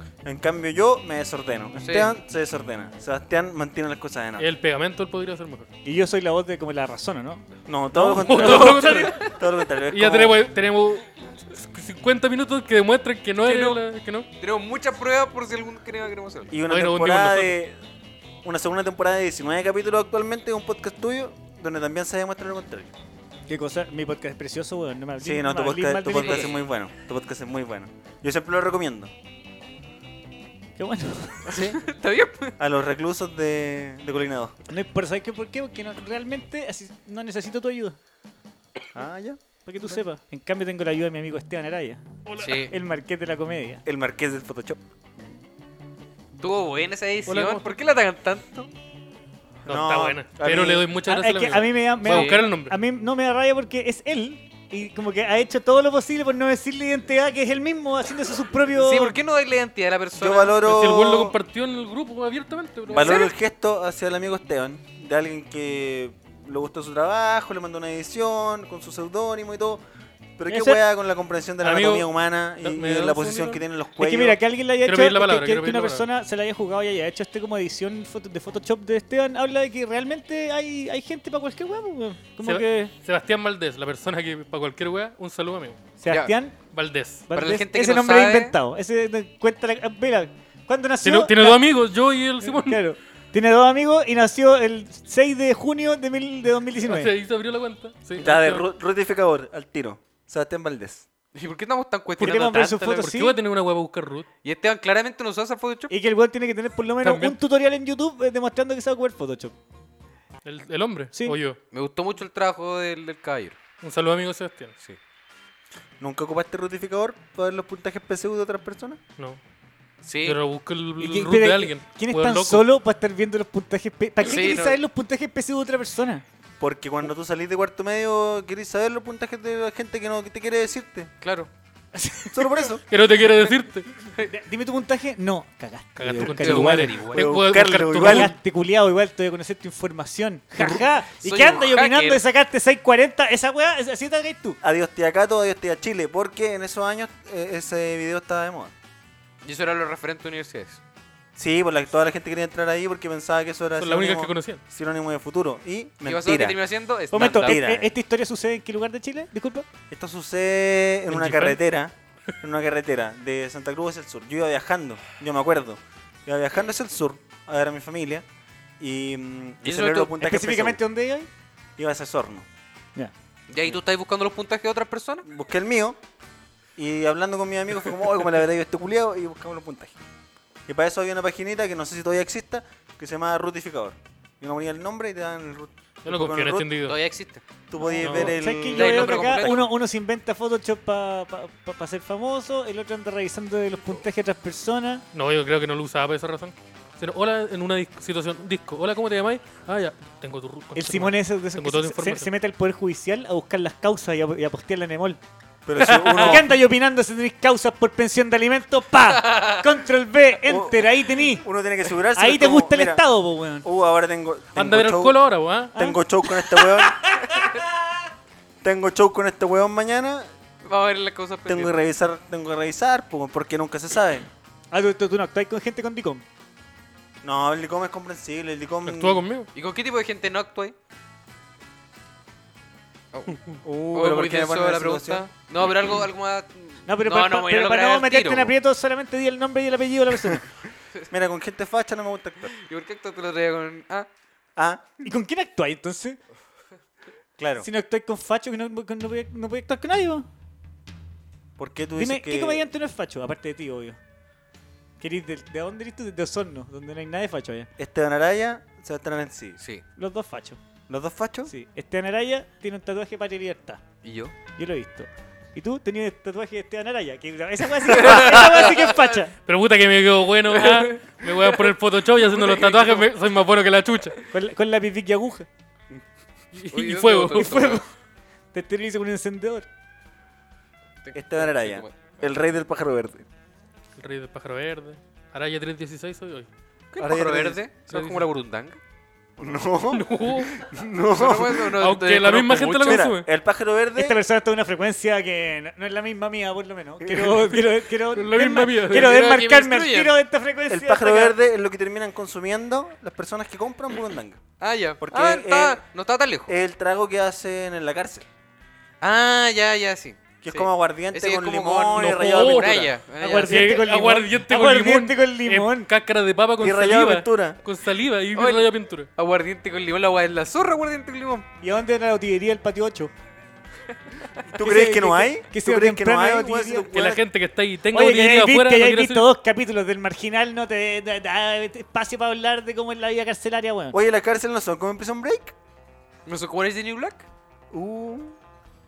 En cambio yo me desordeno. Sí. Esteban se desordena. Sebastián mantiene las cosas en Ah. orden. El pegamento él podría ser mejor. Y yo soy la voz de como la razón, ¿o ¿no? No, todo lo todo lo contrario. contrario. Todo lo contrario. Es Y ya como- tenemos, tenemos 50 minutos que demuestran que no Que es no. que no. Tenemos muchas pruebas por si algún crema queremos hacer. Y una Bueno, un temporada día de... Una segunda temporada de 19 capítulos actualmente de un podcast tuyo donde también se demuestra lo contrario. ¿Qué cosa? Mi podcast es precioso, weón. No me hablé- Sí, no, tu me hablé podcast, mal tu de mi podcast podcast. es muy bueno. Tu podcast es muy bueno. Yo siempre lo recomiendo. Qué bueno. Está bien, pues. A los reclusos de, de Colina 2. No, pero ¿sabes qué? ¿Por qué? Porque no- realmente así, no necesito tu ayuda. Ah, ya. Para que tú sepas. En cambio, tengo la ayuda de mi amigo Esteban Araya, Sí. el marqués de la comedia. El marqués del Photoshop. Estuvo buena esa edición. Hola, ¿cómo- ¿Por qué la atacan tanto? No, No, está buena. a Pero mí- le doy muchas Ah, es gracias a la que a mí me da, me Voy a da- buscar el nombre. a mí no me da raya porque es él. Y como que ha hecho todo lo posible por no decir la identidad, que es él mismo haciéndose sus propios. Sí, ¿por qué no dais la identidad a la persona? Yo valoro... Pero si el güey lo compartió en el grupo abiertamente, pero- Valoro el gesto hacia el amigo Esteban, de alguien que le gustó su trabajo, le mandó una edición con su seudónimo y todo. Pero qué Ese- hueá con la comprensión de la Amigo, anatomía humana y, da- y me de da la un posición segundito. que tienen los cuellos. Es que mira, que alguien le haya Quiero hecho, pedir la palabra, que- que, quiero que pedir una la palabra. persona se la haya jugado y haya hecho este como edición foto- de Photoshop de Esteban, habla de que realmente hay, hay gente para cualquier huevo. weón. Como Seba- que Sebastián Valdés, la persona que para cualquier wea, un saludo amigo. Sebastián Valdés. Para la Valdés, gente que ese no nombre es sabe- inventado. Ese de- cuenta la- mira, ¿cuándo nació? Tiene, tiene Na- dos amigos, yo y el Simón. Claro. Tiene dos amigos y nació el 6 de junio de, mil- de 2019. Se hizo abrió la cuenta. Sí, Está de Sebastián. ru- rutificador, al tiro. Sebastián Valdés. ¿Y por qué estamos tan qué cuestionando vamos a ver sus tanto? fotos? ¿Por sí. qué va a tener una wea para buscar Ruth? Y Esteban claramente no usa Photoshop. Y que el weón tiene que tener por lo menos También. un tutorial en YouTube eh, demostrando que sabe jugar Photoshop. ¿El, el hombre? Sí. ¿O yo? Me gustó mucho el trabajo del, del caballero. Un saludo amigo Sebastián. Sí. ¿Nunca ocupaste rutificador para ver los puntajes PSU de otras personas? No. Sí. Pero busco el, Y el que- Ruth pero, de alguien. ¿Quién es Weón tan loco. solo para estar viendo los puntajes? P- ¿Para qué Sí, querés no. saber los puntajes PC de otra persona? Porque cuando tú salís de cuarto medio, querés saber los puntajes de la gente que no que te quiere decirte. Claro. Solo por eso. Que no te quiere decirte. D- Dime tu puntaje. No, cagaste. Cagaste weón, con cagaste, tu madre. igual. Tengo que Voy a buscar buscarlo, tu igual. Ruth. Cagaste, culiado, igual te voy a conocer tu información. Jaja. ¿Y Soy qué un andas y opinando hacker. y sacaste 640? Esa weá, es- así te hagáis tú. Adiós tía Cato, adiós tía Chile, porque en esos años eh, ese video estaba de moda. Y eso era lo referente a universidades. Sí, por la, toda la gente quería entrar ahí porque pensaba que eso era Son las sinónimo, únicas que conocían. sinónimo de futuro. Y ¿Qué pasó? ¿Qué mentira. terminó haciendo? Un Momento, Stand-up. ¿e- Mira. e- ¿esta historia sucede en qué lugar de Chile? Disculpa. Esto sucede en ¿En una Chifán? carretera, en una carretera de Santa Cruz hacia el sur. Yo iba viajando, yo me acuerdo. Iba viajando hacia el sur a ver a mi familia y, mm, y ¿Y eso celebré tú- los puntajes Específicamente, ¿dónde hay? PSU. iba hacia Sorno. Ya. ¿Y ahí tú estás buscando los puntajes de otras personas? Busqué el mío y hablando con mis amigos fue como, oye, como le habrá ido este culiado y buscamos los puntajes. Y para eso había una paginita que no sé si todavía exista, que se llama Rutificador. Y uno ponía el nombre y te daban el root. Yo no confío en este individuo. Todavía existe. Tú podías No. ver el. ¿Sabes que yo el veo que nombre acá completo. uno, uno se inventa Photoshop para ser famoso, el otro anda revisando de los puntajes de otras personas? No, yo creo que no lo usaba por esa razón. Sino, hola, en una dis- situación, disco. Hola, ¿cómo te llamáis? Ah, ya, tengo tu ruta. El Simón es de esos Tengo que se, toda la se- información. se mete al Poder Judicial a buscar las causas y a, y a postearla en Emol. Pero si uno. Acá andáis opinando si tenéis causas por pensión de alimentos? ¡Pa! Control B, Enter, ahí tení. Uno tiene que asegurarse. Ahí es te como, gusta el mira, Estado, po, weón. Uh, ahora tengo. tengo Anda a ver el show- colo ahora, weón. Tengo show con este weón. tengo show con este weón mañana. Vamos a ver las cosas Tengo que pendientes. revisar, tengo que revisar, po, porque nunca se sabe. Ah, tú, tú- tú no actuáis con gente con DICOM. No, el licom es comprensible, el licom. Actúa conmigo. ¿Y con qué tipo de gente no actúa? Uh, ¿O pero muy ¿por qué me denso ponen en Oh, la esa pregunta? situación? No, pero algo, algo más. No, pero para no, voy a lograr para no el meterte tiro, en po. aprieto, solamente di el nombre y el apellido de la persona. Mira, con gente facha no me gusta actuar. ¿Y por qué actuaste el otro día con.? Ah, Ah, ¿Y con quién actuáis entonces? claro. Si no actuáis con Facho, que no, que no, podía- no podía actuar con nadie, po. ¿Por qué tú dices Dime, que.? ¿qué comediante no es facho? Aparte de ti, obvio. ¿Querís del- de, dónde eres tú? De Osorno, donde no hay nadie facho allá. Esteban Araya, Sebastián Nancy. sí. Los dos fachos. ¿Los dos fachos? Sí. Esteban Araya tiene un tatuaje para libertad. ¿Y yo? Yo lo he visto. Y tú tenías el tatuaje de Esteban Araya. Que esa weá sí, que- esa weá sí que es facha. Pero puta que me quedo bueno, ah, me voy a poner Photoshop y haciendo los tatuajes, me- soy más bueno que la chucha. Con, la- con la pipic y aguja. Y, Oye, y yo fuego. tengo- Y fuego. Te esterilizo con un encendedor. Esteban Araya, el rey del pájaro verde. El rey del pájaro verde. Araya 316 soy hoy. ¿Qué Ahora ya pájaro te- verde? ¿No es como la burundanga? No, Uh, No, no, no, no, Aunque te la misma conozco gente mucho. lo- Mira, consume. el pájaro verde. Esta persona está en una frecuencia que no, no es la misma mía, por lo menos. Quiero, quiero, quiero, La misma desmar- mía. quiero Quiero que me desmarcarme al instruyan. tiro de esta frecuencia. El pájaro hasta acá. verde es lo que terminan consumiendo las personas que compran burundanga. Ah, ya. Porque ah, él- está- él- no estaba tan lejos. Es el trago que hacen en la cárcel. ah, ya, ya, sí. Que es Sí. como aguardiente Ese es con como limón con- y no, rayado de con pintura. Raya. Ah, ya, Aguardiente. sí, con limón. aguardiente con Aguardiente limón. con limón. Eh, Cáscara de papa con Y rallado de saliva. pintura. Con saliva y Oye. rallado de pintura. sí. Aguardiente con limón, la agua es la zorra, aguardiente con limón. ¿Y a dónde era la botillería del patio 8? ¿Tú Que crees se- que no que- hay? que ¿Tú se crees que no temprano hay? de weón? Si botillería. tú- Que la gente que está ahí tenga Oye, que botillería hayáis visto, afuera. que no hayáis quiere visto dos capítulos del marginal, no te da, da espacio para hablar de cómo es la vida carcelaria, weón. Oye, la cárcel no son como en Prison Break. ¿No sé cómo eres de New Black? Uh,